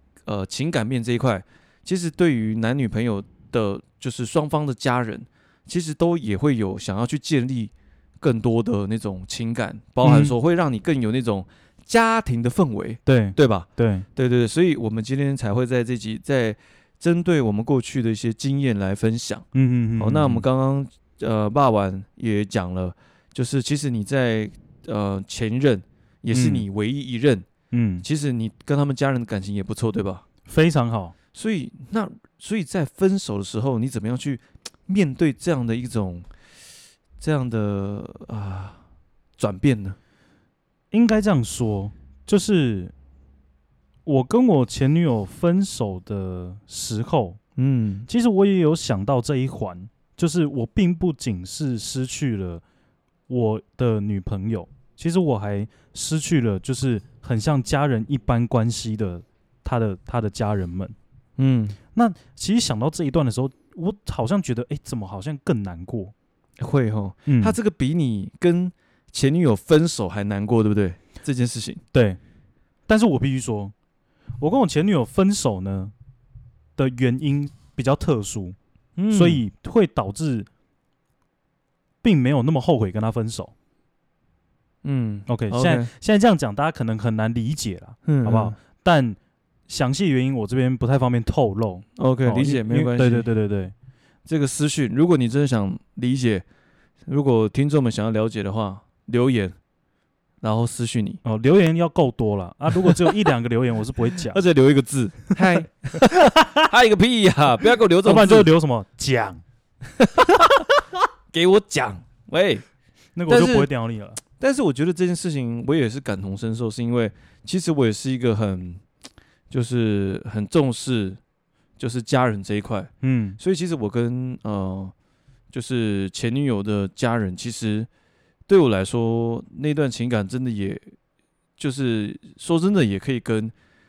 呃情感面这一块，其实对于男女朋友的，就是双方的家人，其实都也会有想要去建立更多的那种情感，包含嗯说会让你更有那种。家庭的氛围，对，对吧？对，对对对，所以我们今天才会在这集在针对我们过去的一些经验来分享。嗯嗯嗯。好、那我们刚刚呃，霸晚也讲了，就是其实你在呃前任也是嗯你唯一一任，嗯其实你跟他们家人的感情也不错，对吧？非常好。所以那所以在分手的时候，你怎么样去面对这样的一种这样的啊转变呢？应该这样说，就是我跟我前女友分手的时候，嗯，其实我也有想到这一环，就是我并不仅是失去了我的女朋友，其实我还失去了就是很像家人一般关系的她的她的家人们。嗯，其实想到这一段的时候，我好像觉得，哎、怎么好像更难过？会吼、嗯他这个比你跟前女友分手还难过，对不对？这件事情，对，但是我必须说，我跟我前女友分手呢的原因比较特殊，嗯所以会导致并没有那么后悔跟她分手。嗯 OK，, ，OK，现在现在这样讲，大家可能很难理解啦，嗯好不好？但详细原因我这边不太方便透露， ？OK，哦理解因没因关系。对对，对对对，这个私讯，如果你真的想理解，如果听众们想要了解的话，留言，然后私讯你，哦，留言要够多了啊！如果只有一两个留言，我是不会讲而，且留一个 字， 嗨，嗨个屁呀、不要给我留这要种不然就字，留什么讲，给我讲，喂。那个我就但是不会屌你了。但是我觉得这件事情我也是感同身受，是因为其实我也是一个很就是很重视就是家人这一块，嗯所以其实我跟呃就是前女友的家人，其实对我来说那段情感真的也就是说真的也可以跟